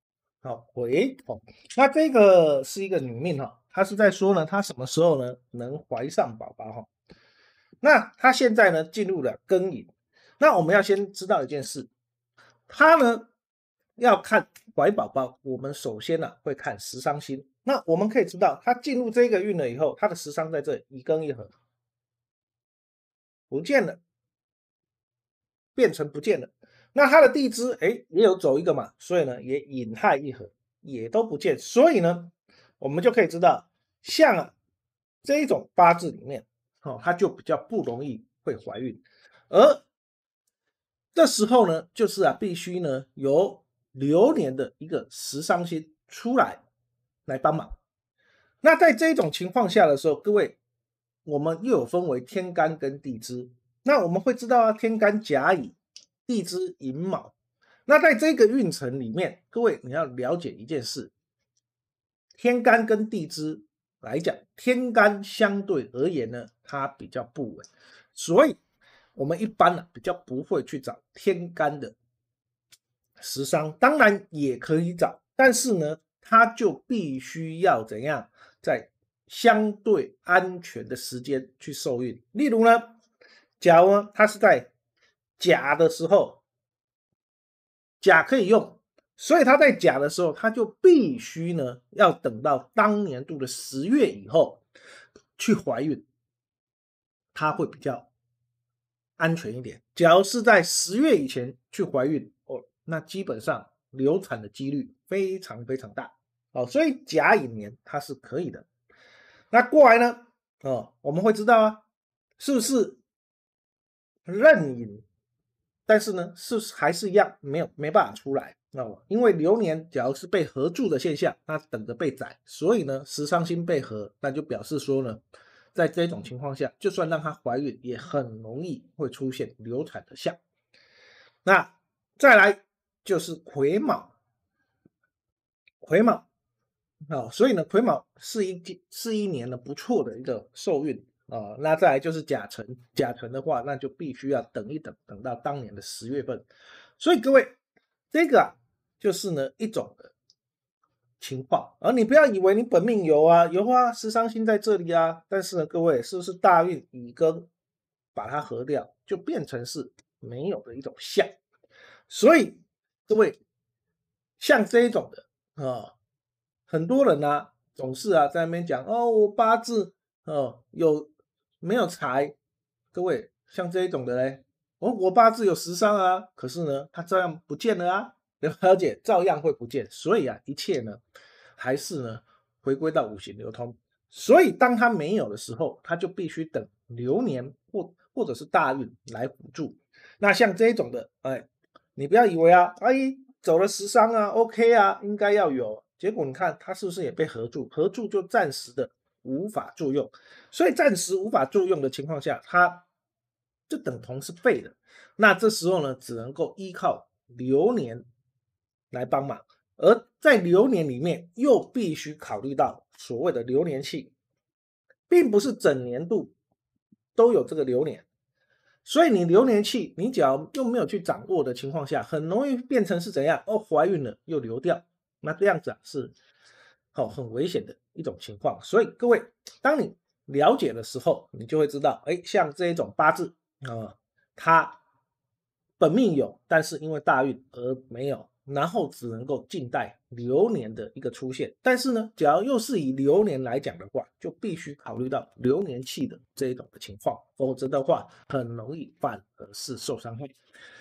好癸哦，那这个是一个女命哈，她是在说呢，她什么时候呢能怀上宝宝哈？那她现在呢进入了庚寅，那我们要先知道一件事，她呢要看怀宝宝，我们首先呢会看食伤星，那我们可以知道，她进入这个运了以后，她的食伤在这里，一庚一合。不见了，变成不见了。那它的地支哎也有走一个嘛，所以呢也引亥一合，也都不见。所以呢，我们就可以知道，像这一种八字里面，哦，它就比较不容易会怀孕。而这时候呢，就是啊必须呢由流年的一个食伤星出来来帮忙。那在这种情况下的时候，各位。我们又有分为天干跟地支，那我们会知道啊，天干甲乙，地支寅卯。那在这个运程里面，各位你要了解一件事，天干跟地支来讲，天干相对而言呢，它比较不稳，所以我们一般呢比较不会去找天干的食伤，当然也可以找，但是呢，它就必须要怎样在。相对安全的时间去受孕，例如呢，假如它是在甲的时候，甲可以用，所以它在甲的时候，它就必须呢要等到当年度的十月以后去怀孕，它会比较安全一点。假如是在十月以前去怀孕哦，那基本上流产的几率非常非常大哦，所以甲乙年它是可以的。那过来呢？哦，我们会知道啊，是不是壬寅？但是呢，是还是一样没有没办法出来哦，因为流年假如是被合住的现象，那等着被宰，所以呢，食伤星被合，那就表示说呢，在这种情况下，就算让她怀孕，也很容易会出现流产的象。那再来就是癸卯，癸卯。好，所以呢，癸卯是一是一年呢不错的一个受孕啊。那再来就是甲辰，甲辰的话，那就必须要等一等，等到当年的十月份。所以各位，这个啊，就是呢一种的情况。而你不要以为你本命有啊，有啊，十伤星在这里啊。但是呢，各位是不是大运乙庚把它合掉，就变成是没有的一种相？所以各位像这一种的啊。很多人呢，总是啊在那边讲哦，我八字哦有没有财？各位像这一种的嘞，哦我八字有十伤啊，可是呢，它照样不见了啊，了解照样会不见。所以啊，一切呢还是呢回归到五行流通。所以当它没有的时候，它就必须等流年或或者是大运来辅助。那像这一种的，哎，你不要以为啊，阿姨走了十伤啊，OK 啊，应该要有。结果你看它是不是也被合住？合住就暂时的无法作用，所以暂时无法作用的情况下，它就等同是废的。那这时候呢，只能够依靠流年来帮忙，而在流年里面又必须考虑到所谓的流年气，并不是整年度都有这个流年，所以你流年气你只要又没有去掌握的情况下，很容易变成是怎样？哦，怀孕了又流掉。那这样子啊是好很危险的一种情况，所以各位，当你了解的时候，你就会知道，哎，像这一种八字啊，它本命有，但是因为大运而没有，然后只能够静待流年的一个出现。但是呢，假如又是以流年来讲的话，就必须考虑到流年气的这一种的情况，否则的话很容易反而是受伤害。